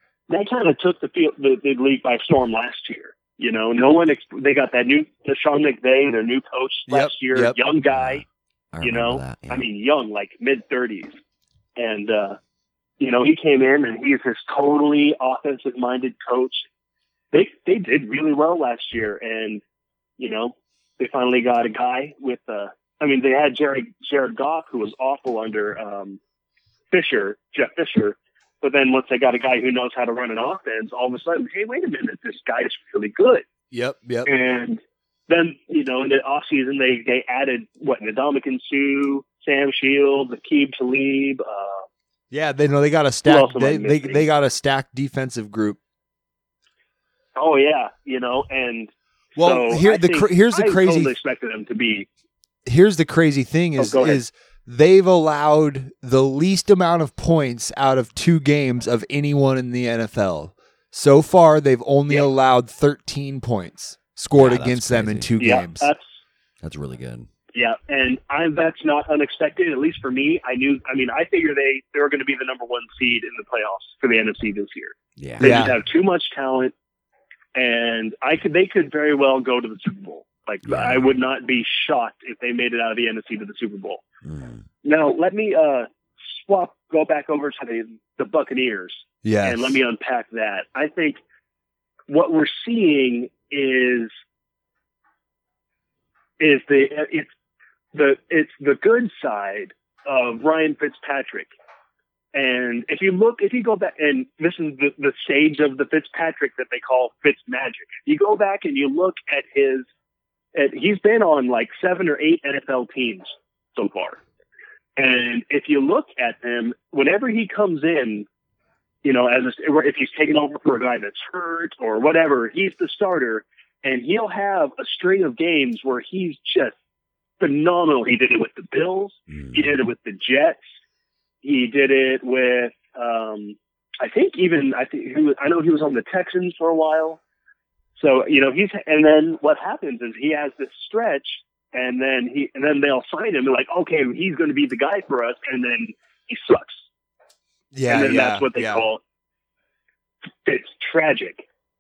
they kind of took the field the, the league by storm last year. You know, no one ex- they got that new Sean McVay, their new coach Yep, last year, yep. young guy. I you remember know, that, yeah. I mean, young, like mid 30s. And, uh, you know, he came in and he's this totally offensive minded coach. They, they did really well last year. And, you know, they finally got a guy with, uh, I mean, they had Jerry, Jared Goff, who was awful under, um, Fisher, Jeff Fisher. But then once they got a guy who knows how to run an offense, all of a sudden, hey, wait a minute, this guy's really good. Yep, yep, And then, you know, in the offseason, they, they added, what, Ndamukong Sue, Sam Shields, Akib Talib. Uh, yeah. They know they got a stack. else am I They they, missing? they got a stacked defensive group. oh, yeah, you know, and Well, so here I the think cra- here's the I crazy totally expected them to be. here's the crazy thing is Oh, go ahead. is they've allowed the least amount of points out of two games of anyone in the NFL. So far, they've only Yeah. allowed 13 points scored Yeah, that's against them in crazy. two Yeah, games. that's That's really good. yeah, and I that's not unexpected. At least for me, I knew. I mean, I figure they they were going to be the number one seed in the playoffs for the NFC this year. Yeah. They Yeah. just have too much talent, and I could they could very well go to the Super Bowl. Like Yeah. I would not be shocked if they made it out of the NFC to the Super Bowl. Mm. Now let me uh, swap, go back over to the the Buccaneers, Yes. and let me unpack that. I think what we're seeing is is the it's the it's the good side of Ryan Fitzpatrick. And if you look, if you go back, and this is the, the stage of the Fitzpatrick that they call Fitz Magic. You go back and you look at his, at, he's been on like seven or eight NFL teams so far. And if you look at him, whenever he comes in, you know, as a, if he's taking over for a guy that's hurt or whatever, he's the starter, and he'll have a string of games where he's just phenomenal. He did it with the Bills. He did it with the Jets. He did it with um, I think even I think he was, I know he was on the Texans for a while. So you know he's and then what happens is he has this stretch and then he and then they'll sign him. They're like, okay, he's going to be the guy for us, and then he sucks. yeah. and then yeah, that's what they yeah. call Fitz tragic.